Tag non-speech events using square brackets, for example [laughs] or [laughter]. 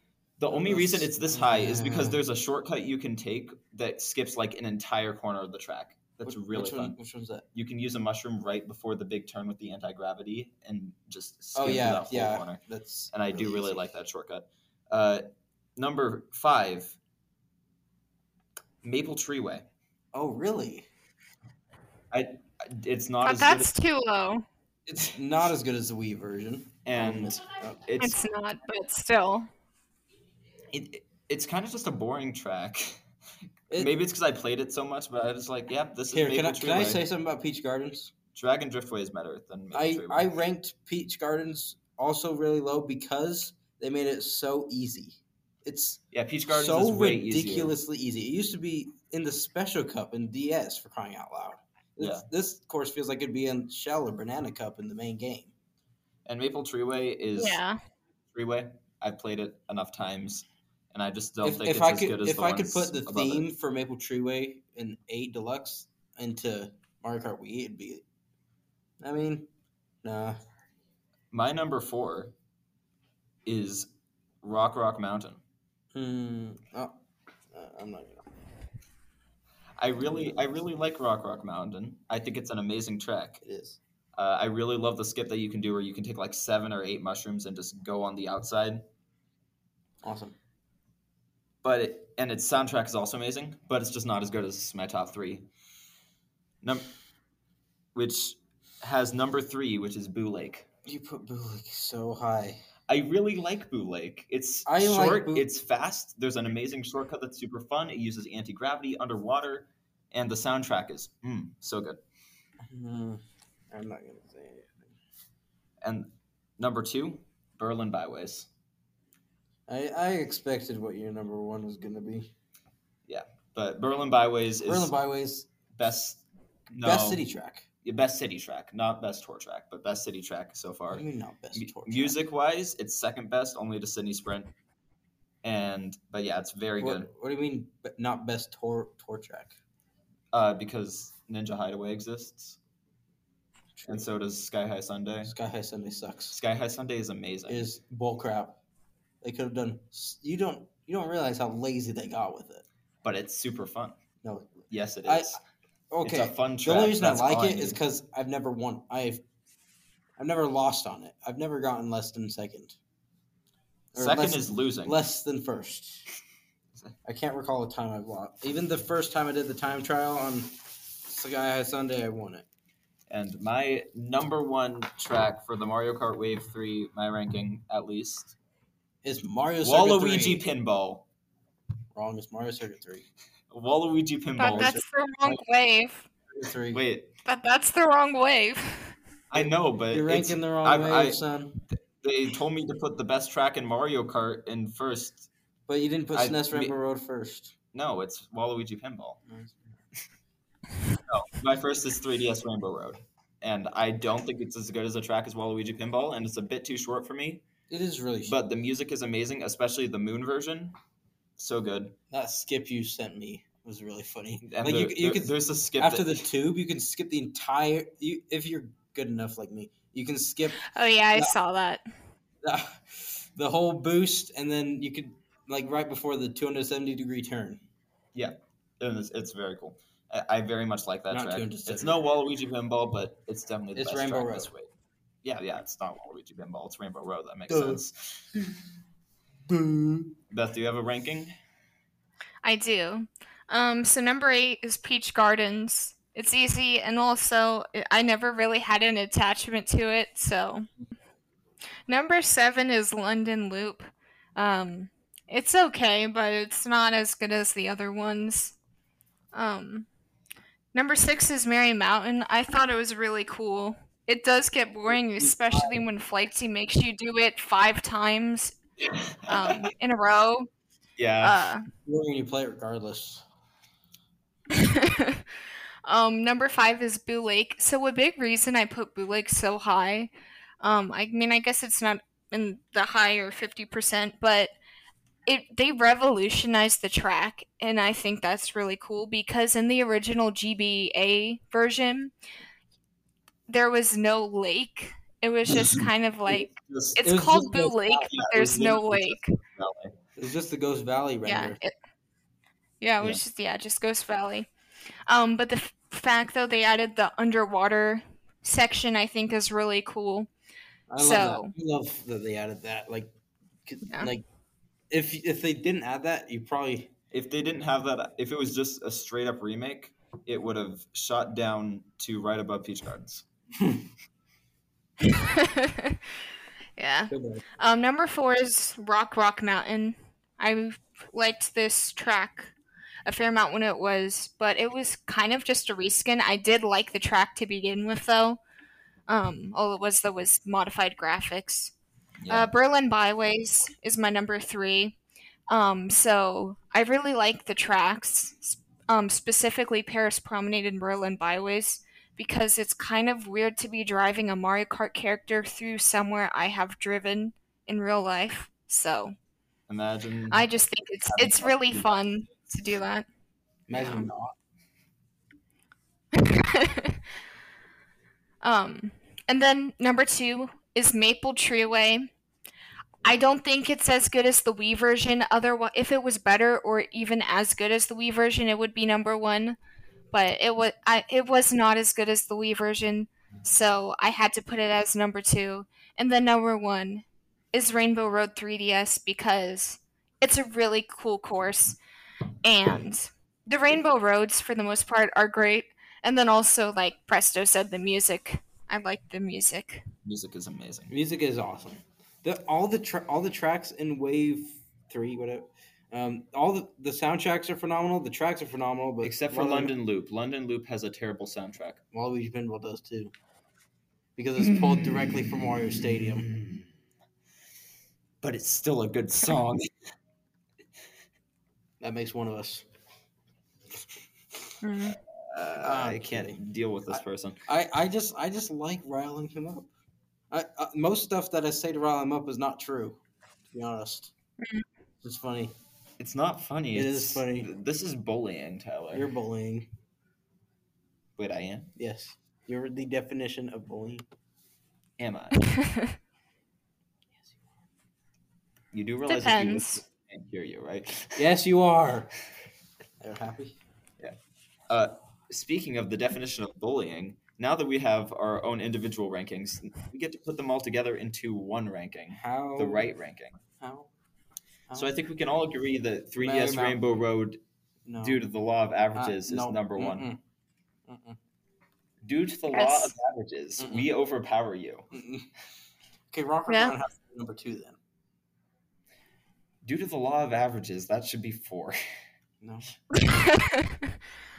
The That only was- reason it's this high is because Yeah. there's a shortcut you can take that skips like an entire corner of the track. That's Which- really which fun. One, which one's that? You can use a mushroom right before the big turn with the anti gravity and just skip Oh through yeah, that whole yeah. corner. That's and I do really easy. like that shortcut. Uh, number five, Maple Treeway. Oh really? It's not Uh, as good, that's as, too low. It's not as good as the Wii version. and Oh, it's It's not, but still. it, it- it's kind of just a boring track. It- Maybe it's because I played it so much, but I was like, "Yep, this is Here, Maple can I, Treeway." can I say something about Peach Gardens? Dragon Driftway is better than Maple I Treeway. I ranked Peach Gardens also really low because they made it so easy. It's yeah, Peach Gardens so is way ridiculous. ridiculously easy. It used to be in the special cup in DS for crying out loud. This, Yeah. this of course feels like it'd be in Shell or Banana Cup in the main game. And Maple Treeway is Yeah. Treeway. I've played it enough times, and I just don't if think if it's I as could good as if the I could ones put the above it. theme for Maple Treeway in eight deluxe into Mario Kart Wii, it'd be. I mean, nah. My number four is Rock Rock Mountain. Hmm. Oh, uh, I'm not gonna. I really, I really like Rock Rock Mountain. I think it's an amazing track. It is. Uh, I really love the skip that you can do where you can take like seven or eight mushrooms and just go on the outside. Awesome. But it, and its soundtrack is also amazing, but it's just not as good as my top three. Num- which has number three, which is Boo Lake. You put Bulik so high. I really like Boo Lake. It's I like short, Boo- it's fast. There's an amazing shortcut that's super fun. It uses anti gravity underwater, and the soundtrack is mm, so good. Mm, I'm not gonna say anything. And number two, Berlin Byways. I, I expected what your number one was gonna be. But Berlin Byways is Berlin Byways, best no, best city track. yeah, best city track, not best tour track, but best city track so far. I mean, not best tour track. Music wise, it's second best only to Sydney Sprint. And but yeah, it's very What, good what do you mean, b- not best tour tour track? uh, because Ninja Hideaway exists, True. and so does Sky High Sunday. Sky High Sunday sucks. Sky High Sunday is amazing. Is bull crap. They could have done. s- You don't you don't realize how lazy they got with it. but it's super fun. No. Yes, it is. I- It's Okay. a fun the track. only reason I That's all like it need. is because I've never won. I've I've never lost on it. I've never gotten less than second. Or second less- is losing. less than first. I can't recall the time I've lost. Even the first time I did the time trial on Sky High Sunday, I won it. And my number one track for the Mario Kart Wave 3, my ranking at least, It's Mario Circuit 3. Waluigi Pinball. Wrong, it's Mario Circuit 3. Waluigi But Pinball. is- that's the wrong wave. Circuit 3. Wait, But that's the wrong wave. [laughs] I know, but You're uh, it's- ranking the wrong I've- way, I- son. they told me to put the best track in Mario Kart in first. But you didn't put I- SNES me- Rainbow Road first. No, it's Waluigi Pinball. No, my first is 3DS Rainbow Road. And I don't think it's as good as a track as Waluigi Pinball, and it's a bit too short for me. It is really But the music is amazing, especially the moon version. So good. that skip you sent me was really funny. And like you, there- you there- can there's a skip after that- the tube, you can skip the entire. You, if you're good enough like me, you can skip Oh yeah, I No. saw that. the, [laughs] the whole boost, and then you could like right before the 270 degree turn. and it's, it's very cool. I, I very much like that Not track. too interested. It's no Waluigi Pinball, but it's definitely the It's best Rainbow track Road. this week. Yeah, yeah, it's not Waluigi Pinball. It's Rainbow Road. That makes Duh. sense. Boo. Beth, do you have a ranking? I do. Um, so number eight is Peach Gardens. It's easy, and also I- I never really had an attachment to it. So number seven is London Loop. Um, it's okay, but it's not as good as the other ones. Um, number six is Mary Mountain. I thought it was really cool. It does get boring, especially when Flight Team makes you do it five times um, in a row. yeah, Uh, You're going to play it regardless. [laughs] um, number five is Boo Lake. So a big reason I put Boo Lake so high, um, I mean, I guess it's not in the higher fifty percent, but it they revolutionized the track, and I think that's really cool because in the original GBA version, there was no lake. It was just kind of like Just- it's was just called Boo like- Lake, yeah, but there's it's no literally lake. just Valley. It's just the Ghost Valley Yeah, render. it, yeah, it was just yeah, just Ghost Valley. Um, but the f- fact though they added the underwater section, I think is really cool. [laughs] I love so- that. I love that they added that. Like, c- Yeah. like if if they didn't add that, you probably If they didn't have that, if it was just a straight up remake, it would have shot down to right above Peach Gardens. yeah. Um, number four is Rock Rock Mountain. I liked this track a fair amount when it was, but it was kind of just a reskin. I did like the track to begin with, though. Um, all it was though was modified graphics. Uh, Berlin Byways is my number three. Um, so I really like the tracks, s- um, specifically Paris Promenade and Berlin Byways, because it's kind of weird to be driving a Mario Kart character through somewhere I have driven in real life. So Imagine I just think it's it's really fun to do that. imagine not. um, and then number two is Maple Treeway. I don't think it's as good as the Wii version. Otherwise, if it was better or even as good as the Wii version, it would be number one. But it was I, it was not as good as the Wii version. So I had to put it as number two. And then number one is Rainbow Road 3DS because it's a really cool course. And the Rainbow Roads, for the most part, are great. And then also, like Presto said, the music. I like the music. Music is amazing. Music is awesome. The all the tra- all the tracks in Wave Three, whatever. Um, all the, the soundtracks are phenomenal. The tracks are phenomenal, but Except for Walu- London Loop. London Loop has a terrible soundtrack. Waluigi Pinball does too, because it's pulled directly from Mario Stadium. Mm. But it's still a good song. That makes one of us. Mm. [laughs] Uh, [laughs] I I'm kidding. can't deal with this person. I, I just I just like riling him up. I, I most stuff that I say to rile him up is not true, to be honest. Mm-hmm. It's funny. It's not funny. It it's, is funny. This is bullying, Tyler. You're bullying. Wait, I am. Yes, you're the definition of bullying. Am I? You do realize if you Depends. listen, I can't hear you, right? [laughs] Yes, you are. They're happy. Uh, speaking of the definition of bullying, now that we have our own individual rankings, we get to put them all together into one ranking, How the right ranking. How? So I think we can all agree that 3DS Mary Mount. Rainbow Road, no. due to the law of Uh, averages, no. is number one. Mm-mm. Mm-mm. Due to the law Yes. of averages, Mm-mm. we overpower you. Mm-mm. Okay, Robert Yeah. Brown has to be number two then. Due to the law of averages, that should be four. [laughs] No. [laughs]